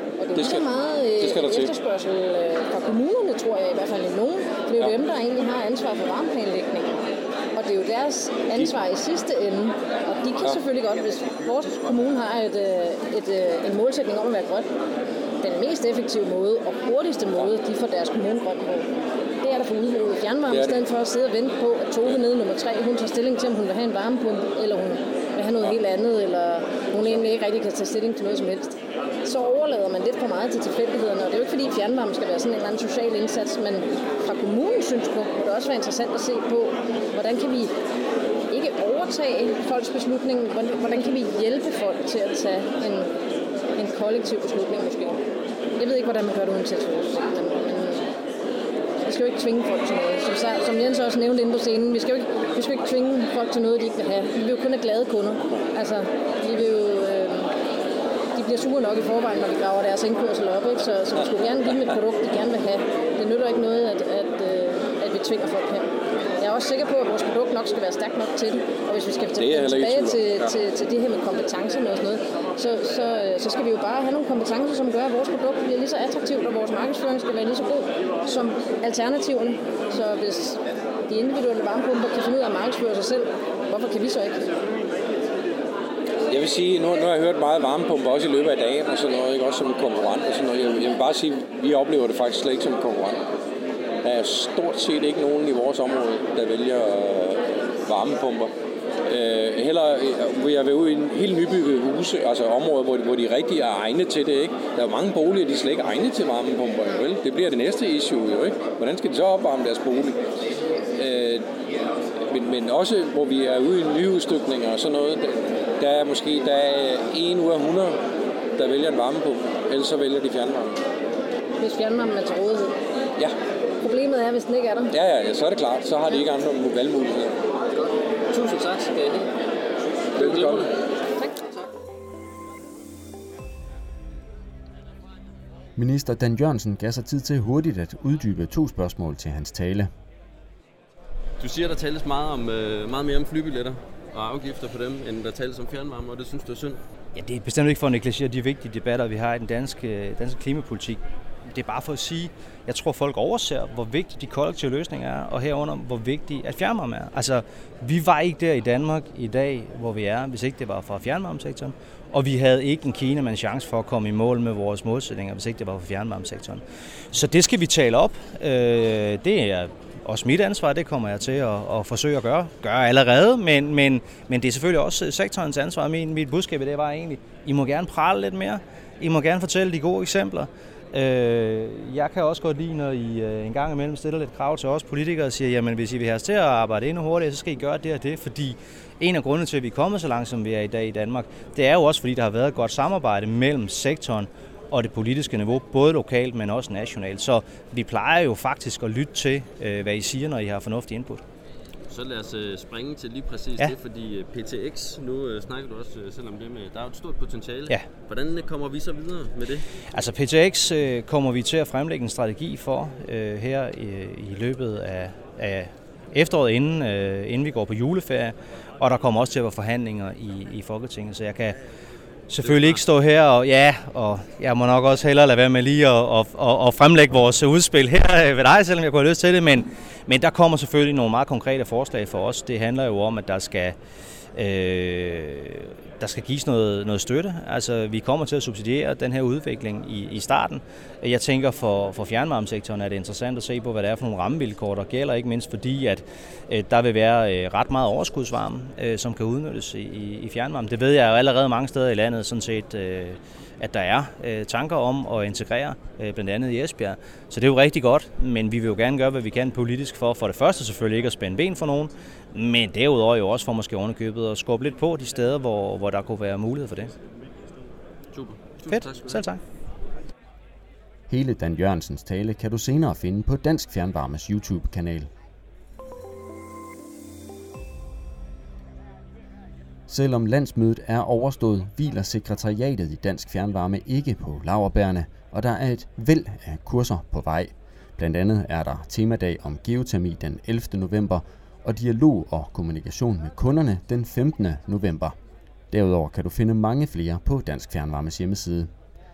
Og det, det skal, meget øh, det skal der efterspørgsel til. fra kommunerne, tror jeg i hvert fald i nogen. Det er jo ja. dem, der egentlig har ansvar for varmeplanlægning og det er jo deres ansvar i sidste ende. Og de kan ja. selvfølgelig godt, hvis vores kommune har et, øh, et, et, øh, en målsætning om at være grøn, den mest effektive måde og hurtigste måde, de får deres kommune grøn på, det er der for udvidet fjernvarme, i stedet for at sidde og vente på, at Tove nede nummer 3, hun tager stilling til, om hun vil have en varmepumpe, eller hun vil have noget helt andet, eller hun egentlig ikke rigtig kan tage stilling til noget som helst. Så overlader man lidt for meget til tilfældighederne, og det er jo ikke fordi fjernvarme skal være sådan en eller anden social indsats, men fra kommunens synspunkt må det også være interessant at se på, hvordan kan vi ikke overtage folks beslutning. Hvordan, kan vi hjælpe folk til at tage en, en kollektiv beslutning måske? Jeg ved ikke, hvordan man gør det uden men, men vi skal jo ikke tvinge folk til noget. Som, som Jens også nævnte inde på scenen, vi skal jo ikke, vi skal jo ikke tvinge folk til noget, de ikke vil have. Vi vil jo kun have glade kunder. Altså, vi vil jo, øh, de bliver sure nok i forvejen, når vi graver deres indkørsel op, ikke? Så, så vi skulle gerne give dem et produkt, de gerne vil have. Det nytter ikke noget, at, at, øh, at vi tvinger folk her. Jeg er også sikker på, at vores produkt nok skal være stærkt nok til det. Og hvis vi skal tilbage til, til, til det her med kompetencerne og sådan noget, så, så, så skal vi jo bare have nogle kompetencer, som gør, at vores produkt bliver lige så attraktivt, og vores markedsføring skal være lige så god som alternativerne. Så hvis de individuelle varmepumper kan finde ud af at markedsføre sig selv, hvorfor kan vi så ikke? Jeg vil sige, nu, nu har jeg hørt meget varmepumper også i løbet af dagen og sådan noget, ikke? også som en konkurrent og sådan noget. Jeg, jeg vil bare sige, vi oplever det faktisk slet ikke som en konkurrent. Der er stort set ikke nogen i vores område, der vælger øh, varmepumper. Øh, heller øh, vil jeg være ude i en helt nybygget huse, altså områder, hvor de, hvor de rigtig er egnet til det. Ikke? Der er mange boliger, de er slet ikke egnet til varmepumper. Vel? Det bliver det næste issue jo. Ikke? Hvordan skal de så opvarme deres bolig? Øh, men, men også, hvor vi er ude i nyudstykninger og sådan noget, der, der er måske der er en ud af 100, der vælger en varmepumpe, ellers så vælger de fjernvarme. Hvis fjernvarmen er til rådighed? Ja. Problemet er, hvis den ikke er der? Ja, ja, ja så er det klart. Så har de ikke andre valgmuligheder. Tusind tak skal I have. Velkommen. Minister Dan Jørgensen gav sig tid til hurtigt at uddybe to spørgsmål til hans tale. Du siger, der tales meget, om, øh, meget mere om flybilletter og afgifter på dem, end der tales om fjernvarme, og det synes du er synd? Ja, det er bestemt ikke for at negligere de vigtige debatter, vi har i den danske, danske klimapolitik det er bare for at sige, jeg tror folk overser, hvor vigtige de kollektive løsninger er, og herunder, hvor vigtige at fjernvarme er. Altså, vi var ikke der i Danmark i dag, hvor vi er, hvis ikke det var fra fjernvarmesektoren. Og vi havde ikke en Kina med en chance for at komme i mål med vores målsætninger, hvis ikke det var fra fjernvarmesektoren. Så det skal vi tale op. Øh, det er også mit ansvar, det kommer jeg til at, at forsøge at gøre. Gøre allerede, men, men, men det er selvfølgelig også sektorens ansvar. Min, mit budskab det var egentlig, I må gerne prale lidt mere. I må gerne fortælle de gode eksempler. Øh, jeg kan også godt lide, når I øh, en gang imellem stiller lidt krav til os politikere og siger, jamen hvis I vil have os til at arbejde endnu hurtigere, så skal I gøre det og det, fordi en af grundene til, at vi er kommet så langt, som vi er i dag i Danmark, det er jo også, fordi der har været et godt samarbejde mellem sektoren og det politiske niveau, både lokalt, men også nationalt. Så vi plejer jo faktisk at lytte til, øh, hvad I siger, når I har fornuftig input. Så lad os øh, springe til lige præcis ja. det, fordi øh, PTX, nu øh, snakker du også selv om det med, der er et stort potentiale. Ja. Hvordan kommer vi så videre med det? Altså PTX kommer vi til at fremlægge en strategi for her i, løbet af, af efteråret, inden, inden vi går på juleferie, og der kommer også til at være forhandlinger i, i Folketinget, så jeg kan selvfølgelig ikke stå her, og ja, og jeg må nok også hellere lade være med lige at, at, at, at fremlægge vores udspil her ved dig, selvom jeg kunne have lyst til det, men, men der kommer selvfølgelig nogle meget konkrete forslag for os. Det handler jo om, at der skal øh, der skal gives noget, noget støtte. Altså, vi kommer til at subsidiere den her udvikling i, i starten. Jeg tænker, for, for fjernvarmesektoren er det interessant at se på, hvad det er for nogle rammevilkår, der gælder, ikke mindst fordi, at øh, der vil være øh, ret meget overskudsvarme, øh, som kan udnyttes i, i fjernvarme. Det ved jeg jo allerede mange steder i landet, sådan set, øh, at der er øh, tanker om at integrere, øh, blandt andet i Esbjerg. Så det er jo rigtig godt, men vi vil jo gerne gøre, hvad vi kan politisk for, for det første selvfølgelig ikke at spænde ben for nogen, men derudover jo også for måske ovenikøbet at skubbe lidt på de steder, hvor, hvor der kunne være mulighed for det. Super. Fedt. Tak Selv tak. Hele Dan Jørgensens tale kan du senere finde på Dansk Fjernvarmes YouTube-kanal. Selvom landsmødet er overstået, hviler sekretariatet i Dansk Fjernvarme ikke på laverbærene, og der er et væld af kurser på vej. Blandt andet er der temadag om geotermi den 11. november, og dialog og kommunikation med kunderne den 15. november. Derudover kan du finde mange flere på Dansk Fjernvarmes hjemmeside.